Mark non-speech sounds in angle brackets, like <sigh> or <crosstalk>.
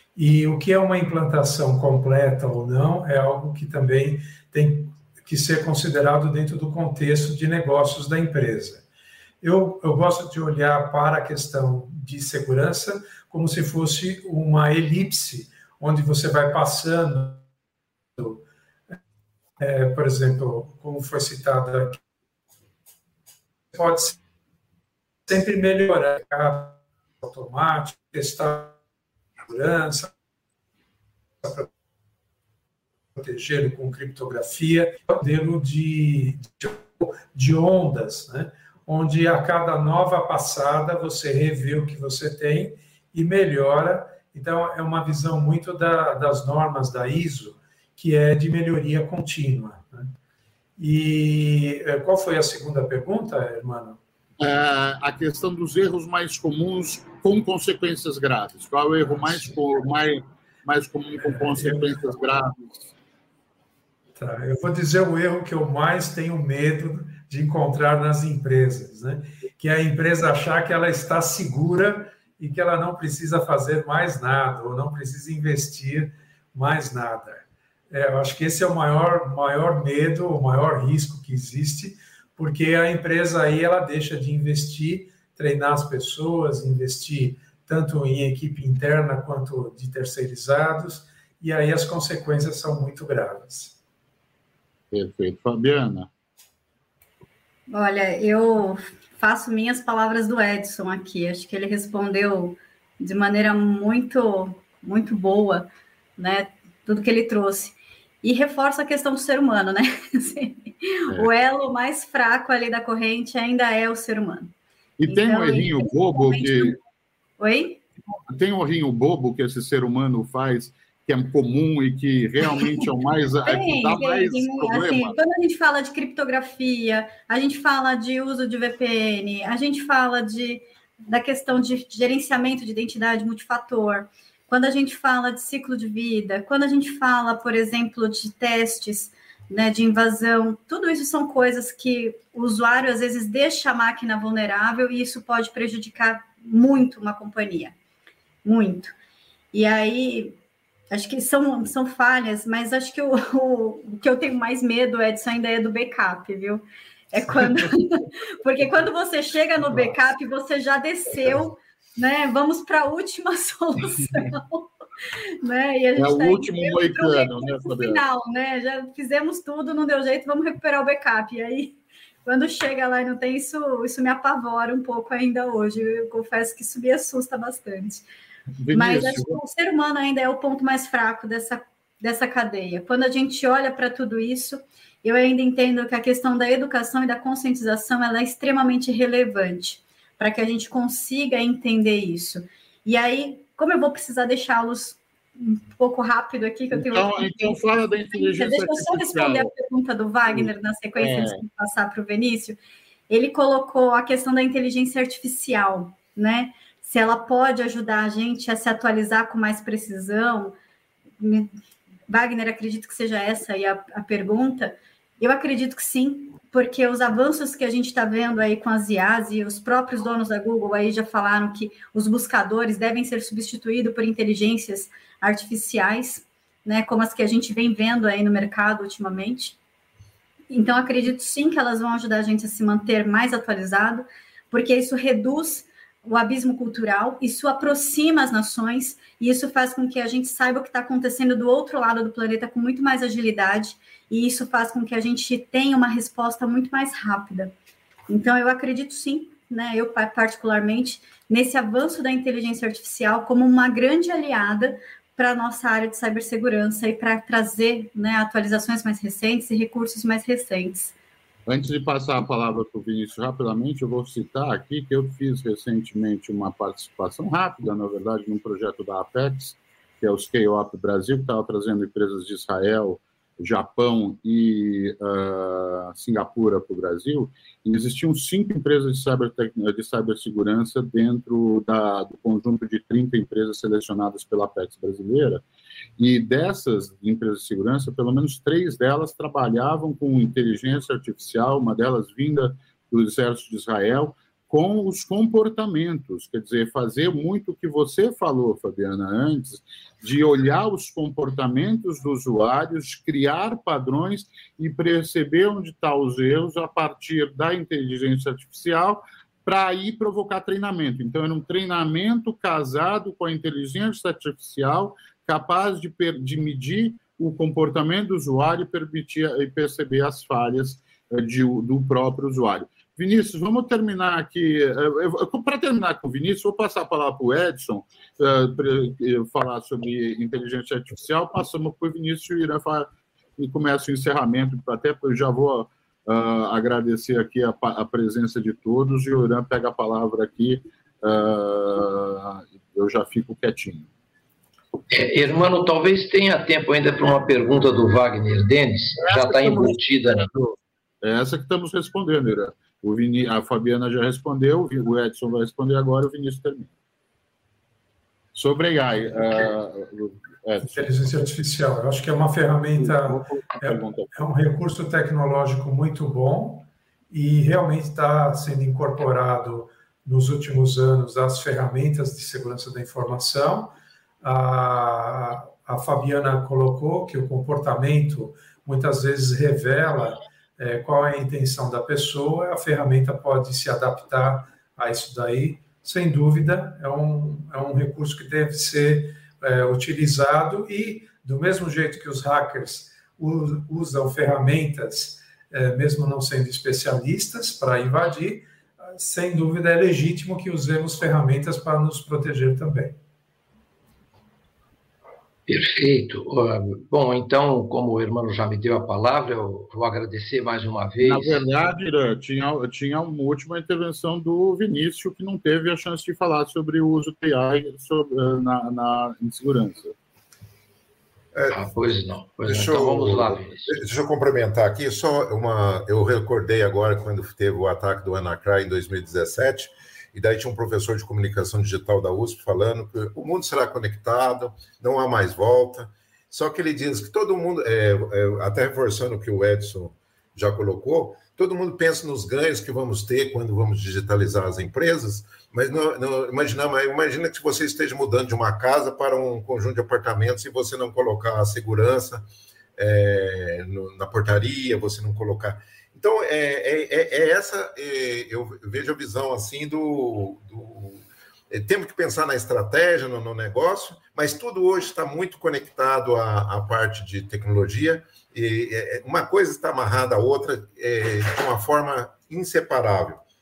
e o que é uma implantação completa ou não é algo que também tem que ser considerado dentro do contexto de negócios da empresa. Eu, eu gosto de olhar para a questão de segurança como se fosse uma elipse, onde você vai passando, é, por exemplo, como foi citado aqui, pode sempre melhorar automático, testar segurança, protegê-lo com criptografia, modelo de, de ondas, né? onde a cada nova passada você revê o que você tem e melhora. Então, é uma visão muito da, das normas da ISO, que é de melhoria contínua. Né? E eh, qual foi a segunda pergunta, irmão? É, a questão dos erros mais comuns com consequências graves. Qual é o erro mais, mais, mais comum com consequências graves? Tá, eu vou dizer o erro que eu mais tenho medo de encontrar nas empresas, né? Que é a empresa achar que ela está segura e que ela não precisa fazer mais nada ou não precisa investir mais nada. É, eu acho que esse é o maior, maior medo, o maior risco que existe, porque a empresa aí ela deixa de investir, treinar as pessoas, investir tanto em equipe interna quanto de terceirizados, e aí as consequências são muito graves. Perfeito. Fabiana? Olha, eu faço minhas palavras do Edson aqui. Acho que ele respondeu de maneira muito, muito boa, né? Tudo que ele trouxe. E reforça a questão do ser humano, né? <laughs> É. O elo mais fraco ali da corrente ainda é o ser humano. E então, tem um errinho bobo que. Oi? Tem um errinho bobo que esse ser humano faz que é comum e que realmente é o mais, <laughs> é tem, dá mais tem, problema. Assim, quando a gente fala de criptografia, a gente fala de uso de VPN, a gente fala de, da questão de gerenciamento de identidade multifator, quando a gente fala de ciclo de vida, quando a gente fala, por exemplo, de testes né, de invasão, tudo isso são coisas que o usuário às vezes deixa a máquina vulnerável e isso pode prejudicar muito uma companhia. Muito. E aí, Acho que são, são falhas, mas acho que o, o, o que eu tenho mais medo, Edson, ainda é do backup, viu? É quando. <laughs> Porque quando você chega no backup, você já desceu, né? Vamos para a última <laughs> solução. <laughs> né? E a gente é o tá último moicano, né, final, né? Já fizemos tudo, não deu jeito, vamos recuperar o backup. E aí, quando chega lá e não tem isso, isso me apavora um pouco ainda hoje. Eu confesso que isso me assusta bastante. Vinícius. Mas acho que o ser humano ainda é o ponto mais fraco dessa, dessa cadeia. Quando a gente olha para tudo isso, eu ainda entendo que a questão da educação e da conscientização ela é extremamente relevante para que a gente consiga entender isso. E aí, como eu vou precisar deixá-los um pouco rápido aqui, que eu tenho. Então, então fala da inteligência Deixa eu só responder a pergunta do Wagner na sequência, é. antes de passar para o Vinícius. Ele colocou a questão da inteligência artificial, né? se ela pode ajudar a gente a se atualizar com mais precisão. Wagner, acredito que seja essa aí a, a pergunta. Eu acredito que sim, porque os avanços que a gente está vendo aí com as IAs e os próprios donos da Google aí já falaram que os buscadores devem ser substituídos por inteligências artificiais, né, como as que a gente vem vendo aí no mercado ultimamente. Então, acredito sim que elas vão ajudar a gente a se manter mais atualizado, porque isso reduz o abismo cultural, isso aproxima as nações e isso faz com que a gente saiba o que está acontecendo do outro lado do planeta com muito mais agilidade e isso faz com que a gente tenha uma resposta muito mais rápida. Então, eu acredito sim, né, eu particularmente, nesse avanço da inteligência artificial como uma grande aliada para a nossa área de cibersegurança e para trazer né, atualizações mais recentes e recursos mais recentes. Antes de passar a palavra para o Vinícius rapidamente, eu vou citar aqui que eu fiz recentemente uma participação rápida, na verdade, num projeto da Apex, que é o Scale Up Brasil, que estava trazendo empresas de Israel, Japão e uh, Singapura para o Brasil, e existiam cinco empresas de, cyber, de cibersegurança dentro da, do conjunto de 30 empresas selecionadas pela Apex brasileira, e dessas empresas de segurança, pelo menos três delas trabalhavam com inteligência artificial, uma delas vinda do Exército de Israel, com os comportamentos, quer dizer, fazer muito o que você falou, Fabiana, antes, de olhar os comportamentos dos usuários, criar padrões e perceber onde estão tá os erros a partir da inteligência artificial para aí provocar treinamento. Então, era um treinamento casado com a inteligência artificial capaz de, de medir o comportamento do usuário e, permitir, e perceber as falhas eh, de, do próprio usuário. Vinícius, vamos terminar aqui. Eh, para terminar com o Vinícius, vou passar a palavra para o Edson, uh, para falar sobre inteligência artificial. Passamos para o Vinícius e irá falar, e começa o encerramento, até eu já vou uh, agradecer aqui a, a, presença de todos, e o Irã pega a palavra aqui, uh, eu já fico quietinho. É, irmão, talvez tenha tempo ainda para uma pergunta do Wagner Denis, já está embutida. Né? É essa que estamos respondendo, Irã. O Vini, a Fabiana já respondeu, o Edson vai responder agora, o Vinícius termina. Sobre AI. Uh, Inteligência artificial, eu acho que é uma ferramenta, é, é um recurso tecnológico muito bom e realmente está sendo incorporado nos últimos anos às ferramentas de segurança da informação a, a Fabiana colocou que o comportamento muitas vezes revela é, qual é a intenção da pessoa, a ferramenta pode se adaptar a isso daí. Sem dúvida, é um, é um recurso que deve ser é, utilizado e, do mesmo jeito que os hackers usam ferramentas, é, mesmo não sendo especialistas, para invadir, sem dúvida é legítimo que usemos ferramentas para nos proteger também. Perfeito. Bom, então, como o irmão já me deu a palavra, eu vou agradecer mais uma vez. Na verdade, Irã, tinha, tinha uma última intervenção do Vinícius que não teve a chance de falar sobre o uso do AI sobre, na, na insegurança. É, ah, pois não. Pois deixa, não. Então, vamos lá, Vinícius. Deixa eu complementar aqui. Só uma. Eu recordei agora quando teve o ataque do Anacra em 2017 e daí tinha um professor de comunicação digital da USP falando que o mundo será conectado, não há mais volta. Só que ele diz que todo mundo, é, é, até reforçando o que o Edson já colocou, todo mundo pensa nos ganhos que vamos ter quando vamos digitalizar as empresas, mas não, não imagina, imagina que você esteja mudando de uma casa para um conjunto de apartamentos e você não colocar a segurança é, no, na portaria, você não colocar. Então, é, é, é, é essa, é, eu vejo a visão assim do. do é, temos que pensar na estratégia, no, no, negócio, mas tudo hoje está muito conectado à, à parte de tecnologia, e é, uma coisa está amarrada à outra de uma forma inseparável.